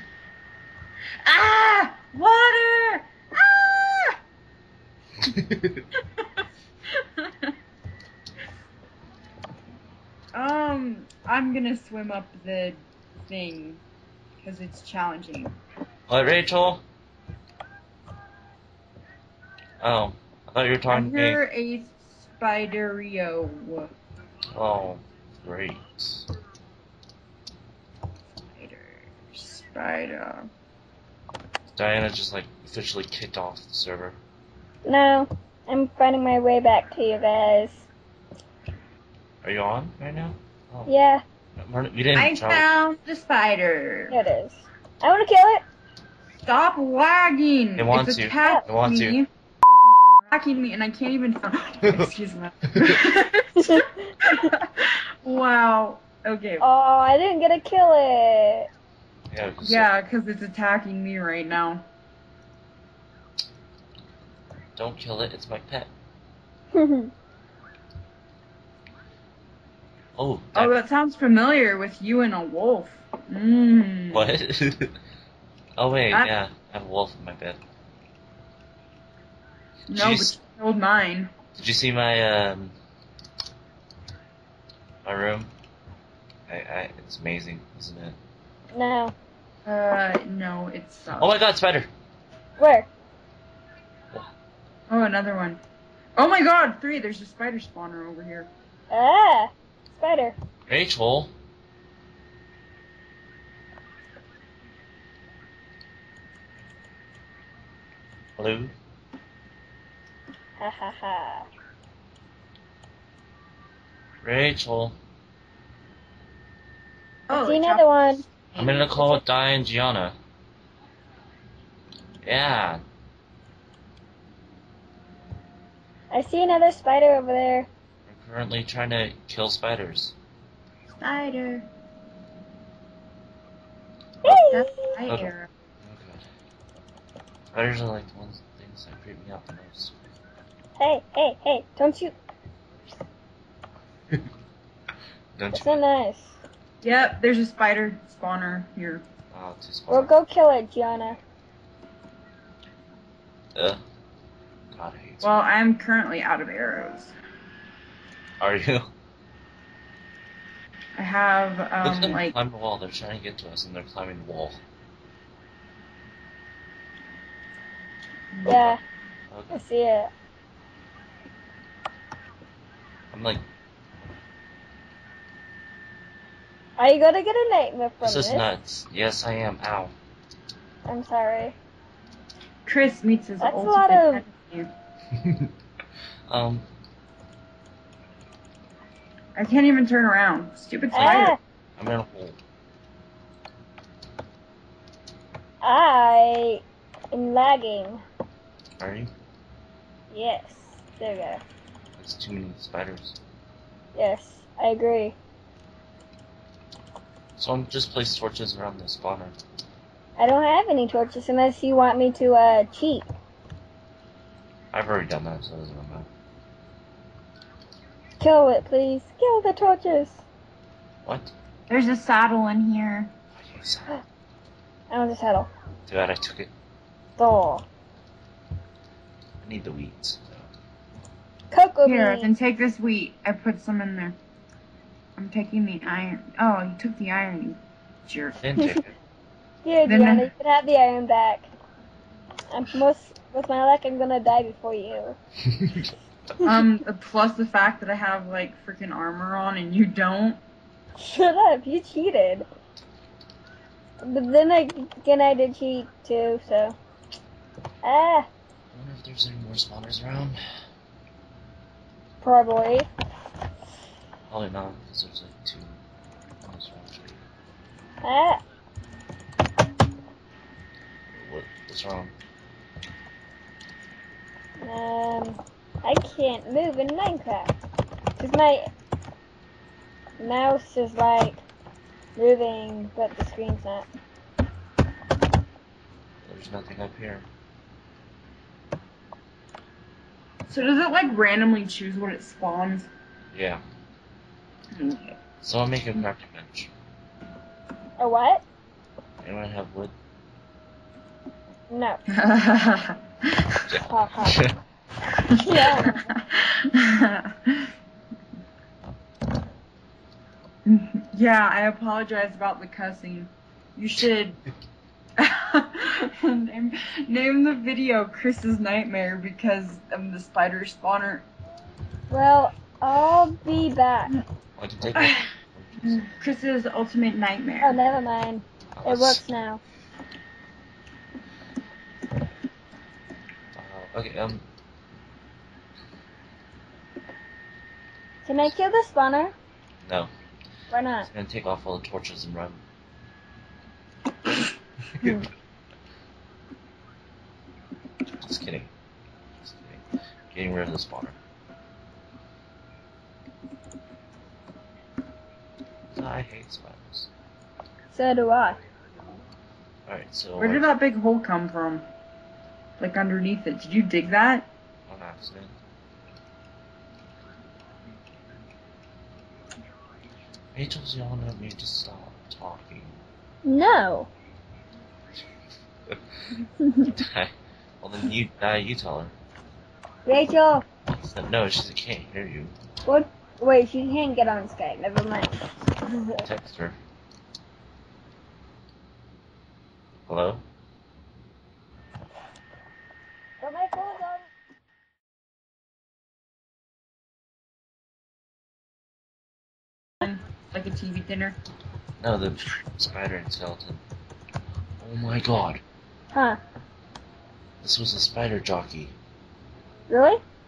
ah! Water! Ah! um, I'm gonna swim up the thing because it's challenging. what, Rachel? Oh, I thought you were talking to me. a spiderio. Oh, great. Spiders. spider. Diana just like officially kicked off the server. No, I'm finding my way back to you guys. Are you on right now? Oh, Yeah, we're- didn't I try. found the spider. it is. I want to kill it. Stop lagging. It wants it's you. It wants me. you. Attacking me, and I can't even. Excuse me. wow. Okay. oh, I didn't get to kill it. Yeah, 'cause Yeah, because it's attacking me right now. Don't kill it. It's my pet. Oh. Oh, that- that sounds familiar with you and a wolf. Mmm. what? oh wait, I- yeah. I have a wolf in my bed. No, Jeez. but you killed mine. Did you see my um my room? I, I it's amazing, isn't it? no. Uh, no, it's. Uh, Oh my god, spider! Where? Oh, another one. Oh my god, three. There's a spider spawner over here. Ah, spider. Rachel. Hello? Ha ha ha. Rachel. Oh, See another one. I'm gonna call Di and Gianna. Yeah. I see another spider over there. I'm currently trying to kill spiders. Spider. Hey! That's Okay. spider. Oh god. Spiders are like the ones things that creep me out the most. Hey, hey, hey! Don't you? Don't It's you? so nice. Yep, there's a spider spawner here. Ah, oh, too small. We'll go kill it, Gianna. Ugh. God, I hate Well, I'm currently out of arrows. Are you? I have, Look at um, them like, climb the wall. They're trying to get to us, and they're climbing the wall. Yeah, Okay. I see it. I'm like, Are you gonna get a nightmare from this this? is nuts. Yes, I am. Ow. I'm sorry. Chris meets his That's a lot of- enemy. um, I can't even turn around. Stupid spider. Ah, I'm in a hole. I am lagging. Are you? Yes. There we go. That's too many spiders. Yes, I agree. So I'm just place torches around the spawner. I don't have any torches unless you want me to uh cheat. I've already done that, so it doesn't matter. Kill it, please. Kill the torches. What? There's a saddle in here. I use that. I want to saddle. Too bad I took it. Thor. I need the weeds. Cocoa Here, bean. then take this wheat. I put some in there. I'm taking the iron. Oh, you took the iron, you jerk. Didn't take it. Here, Then Gianna, I- you can have the iron back. I'm most, with my luck, I'm gonna die before you. Um, plus the fact that I have, like, freaking armor on and you don't. Shut up, you cheated. But then I, again, I did cheat too, so. Ah, I wonder if there's any more spawners around. probably. Probably not, because there's like two. on this one tree. Ah, What, what's wrong? Um, I can't move in Minecraft. Cause my mouse is like moving, but the screen's not. There's nothing up here. So does it, like, randomly choose what it spawns? Yeah. Okay. So I'll make a crafting bench. Or what? Anyone have wood? No. Ha ha. Yeah. yeah, I apologize about the cussing. You should name, name the video Chris's Nightmare because of the spider spawner. Well, I'll be back. I can take it. Chris's Ultimate Nightmare. Oh, never mind. It works now. Uh, okay, um, Can I kill the spawner? no. Why not? I'm gonna take off all the torches and run. Just kidding. Just kidding. Getting rid of the spawner. I hate spiders. So do I. Alright, so Where did that big hole come from? Like underneath it. Did you dig that? on accident. Rachel's yelling at me to stop talking. No. well then you uh, you tell her. Rachel, no, she can't hear you. what? Wait, she can't get on Skype. Never mind. Text her. Hello? Put my clothes on. Like a TV dinner? No, the spider and skeleton. Oh my god. Huh? This was a spider jockey. Really?